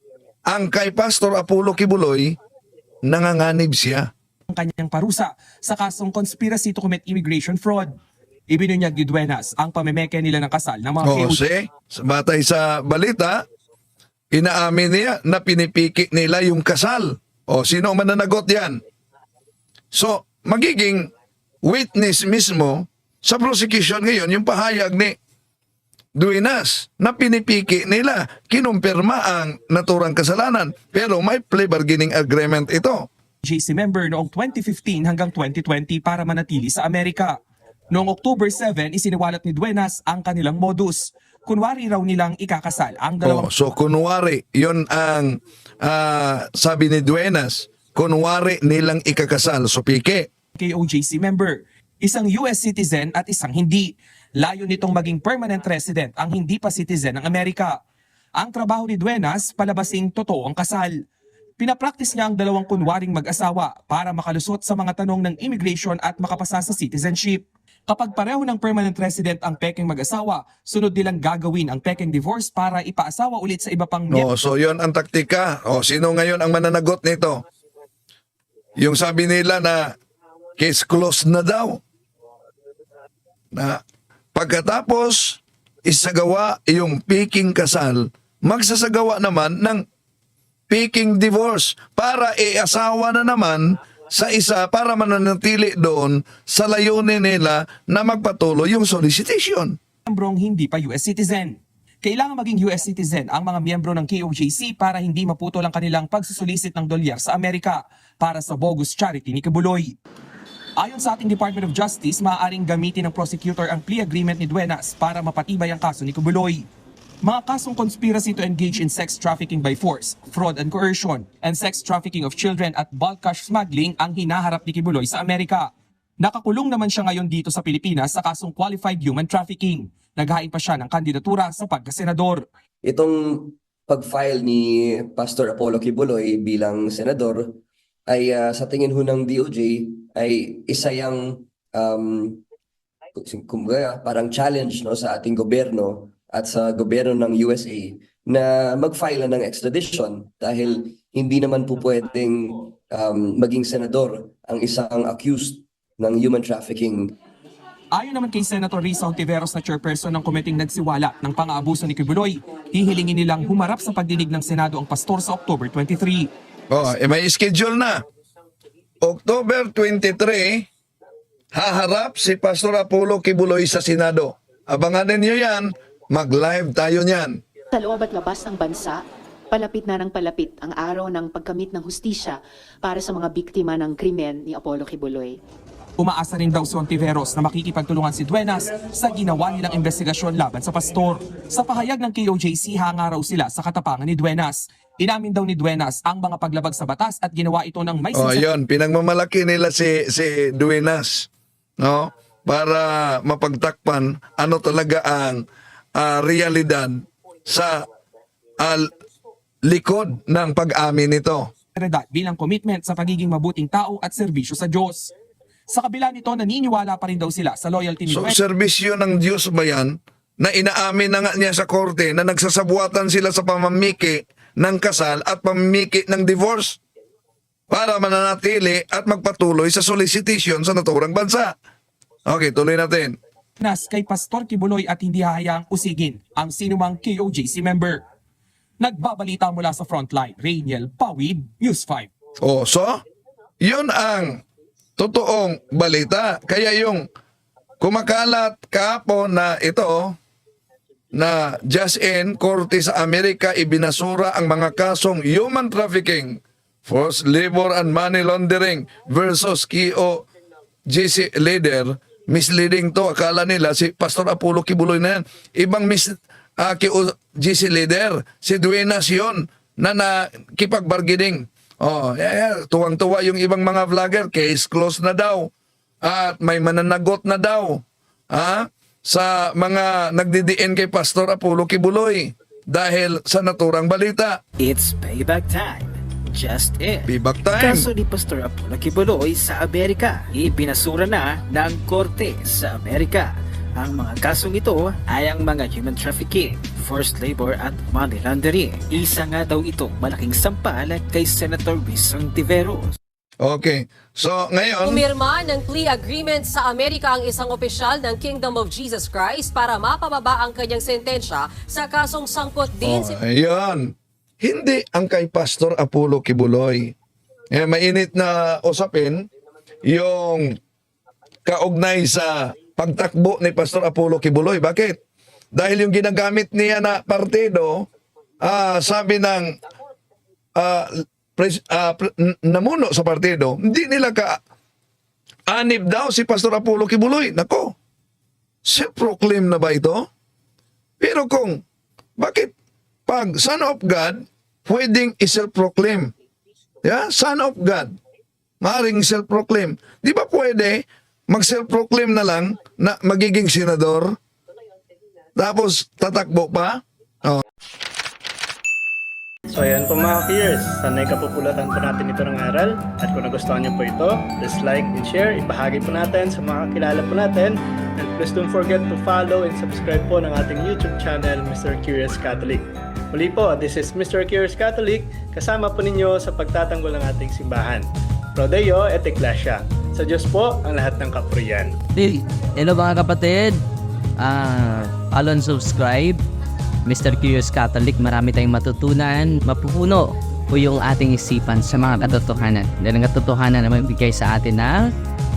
Ang kay Pastor Apollo Kibuloy, nanganganib siya. ang kanyang parusa sa kasong conspiracy to commit immigration fraud. Ibinunyag ni Duenas ang pamemeke nila ng kasal ng mga O, KOJ see, batay sa balita, inaamin niya na pinipiki nila yung kasal. O, sino ang mananagot yan? So, magiging witness mismo sa prosecution ngayon, yung pahayag ni Duinas na pinipiki nila, kinumpirma ang naturang kasalanan. Pero may plea bargaining agreement ito. JC member noong 2015 hanggang 2020 para manatili sa Amerika. Noong October 7, isiniwalat ni Duenas ang kanilang modus. Kunwari raw nilang ikakasal ang dalawang Oh, so kunwari, yun ang ah, sabi ni Duenas, kunwari nilang ikakasal. So pike. KOJC member, isang US citizen at isang hindi. Layo nitong maging permanent resident ang hindi pa citizen ng Amerika. Ang trabaho ni Duenas, palabasing totoo ang kasal. Pinapractice niya ang dalawang kunwaring mag-asawa para makalusot sa mga tanong ng immigration at makapasa sa citizenship. Kapag pareho ng permanent resident ang peking mag-asawa, sunod nilang gagawin ang peking divorce para ipaasawa ulit sa iba pang No, so yun ang taktika. O sino ngayon ang mananagot nito? Yung sabi nila na case closed na daw. Na pagkatapos isagawa yung peking kasal, magsasagawa naman ng peking divorce para iasawa na naman sa isa para mananatili doon sa layunin nila na magpatuloy yung solicitation. miyembrong hindi pa US citizen. Kailangan maging US citizen ang mga miyembro ng KOJC para hindi maputol ang kanilang pagsusulisit ng dolyar sa Amerika para sa bogus charity ni Kibuloy. Ayon sa ating Department of Justice, maaaring gamitin ng prosecutor ang plea agreement ni Duenas para mapatibay ang kaso ni Kibuloy. Mga kasong conspiracy to engage in sex trafficking by force, fraud and coercion, and sex trafficking of children at bulk cash smuggling ang hinaharap ni Kibuloy sa Amerika. Nakakulong naman siya ngayon dito sa Pilipinas sa kasong qualified human trafficking. Naghain pa siya ng kandidatura sa pagkasenador. Itong pag-file ni Pastor Apollo Kibuloy bilang senador ay ah, sa tingin ho ng DOJ ay isa yang um, kumbaga, parang challenge no sa ating gobyerno at sa gobyerno ng USA na mag-file na ng extradition dahil hindi naman po pwedeng um, maging senador ang isang accused ng human trafficking Ayon naman kay Senator Risa Ontiveros na chairperson ng komiting nagsiwala ng pang-aabuso ni Kibuloy, hihilingin nilang humarap sa pagdinig ng Senado ang pastor sa October 23. Oh, eh, may schedule na. October 23, haharap si Pastor Apollo Kibuloy sa Senado. Abangan ninyo yan, mag-live tayo niyan. Sa loob at labas ng bansa, palapit na ng palapit ang araw ng pagkamit ng hustisya para sa mga biktima ng krimen ni Apollo Kibuloy. Umaasa rin daw si Ontiveros na makikipagtulungan si Duenas sa ginawa nilang investigasyon laban sa pastor. Sa pahayag ng KOJC, hanga raw sila sa katapangan ni Duenas. Inamin daw ni Duenas ang mga paglabag sa batas at ginawa ito ng may Oh, yun, pinagmamalaki nila si si Duenas, no? Para mapagtakpan ano talaga ang ah, realidad sa ah, likod ng pag-amin nito. bilang commitment sa pagiging mabuting tao at serbisyo sa Diyos. Sa kabila nito, naniniwala pa rin daw sila sa loyalty ni So, serbisyo ng Diyos ba yan na inaamin na nga niya sa korte na nagsasabuatan sila sa pamamiki ng kasal at pamamiki ng divorce para mananatili at magpatuloy sa solicitation sa naturang bansa. Okay, tuloy natin. Kay Pastor Kibuloy at hindi hahayaang usigin ang sinumang KOJC member. Nagbabalita mula sa frontline, Rainiel Pawid, News 5. Oh, so, yun ang totoong balita. Kaya yung kumakalat kahapon na ito, na just in, korte sa Amerika ibinasura ang mga kasong human trafficking, forced labor and money laundering versus KO GC leader, misleading to. Akala nila si Pastor Apollo Kibuloy na yan. Ibang mis, uh, KO GC leader, si Duenas yun, na nakipag-bargaining. Oh, yeah, yeah. tuwang-tuwa yung ibang mga vlogger, case closed na daw. At may mananagot na daw. Ha? Sa mga nagdidiin kay Pastor Apollo Kibuloy dahil sa naturang balita. It's payback time. Just in. Payback time. Kaso ni Pastor Apollo Kibuloy sa Amerika. Ibinasura na ng korte sa Amerika. Ang mga kasong ito ay ang mga human trafficking, forced labor at money laundering. Isa nga daw itong malaking sampal kay Senator Rizong Tiveros. Okay. So, ngayon, Pumirma ng plea agreement sa Amerika ang isang opisyal ng Kingdom of Jesus Christ para mapababa ang kanyang sentensya sa kasong sangkot din si oh, ayun. Hindi ang kay Pastor Apollo Kibuloy. Eh, mainit na usapin yung kaugnay sa pagtakbo ni Pastor Apollo Kibuloy. Bakit? Dahil yung ginagamit niya na partido, ah, sabi ng ah, pres- ah, namuno sa partido, hindi nila ka anib daw si Pastor Apollo Kibuloy. Nako, self-proclaim na ba ito? Pero kung, bakit pag Son of God, pwedeng i-self-proclaim? Yeah? Son of God. Maring self-proclaim. Di ba pwede mag-self-proclaim na lang na magiging senador? Tapos tatakbo pa? So ayan po mga peers, sanay kapupulatan po natin ito ng aral at kung nagustuhan niyo po ito, please like and share, ibahagi po natin sa mga kakilala po natin and please don't forget to follow and subscribe po ng ating YouTube channel, Mr. Curious Catholic. Muli po, this is Mr. Curious Catholic, kasama po ninyo sa pagtatanggol ng ating simbahan. Prodeo et Ecclesia. Sa Diyos po ang lahat ng kapurian. Hey, hello mga kapatid. Ah, follow and subscribe. Mr. Curious Catholic, marami tayong matutunan. Mapupuno po yung ating isipan sa mga katotohanan. Dahil ang katotohanan na magbigay sa atin ng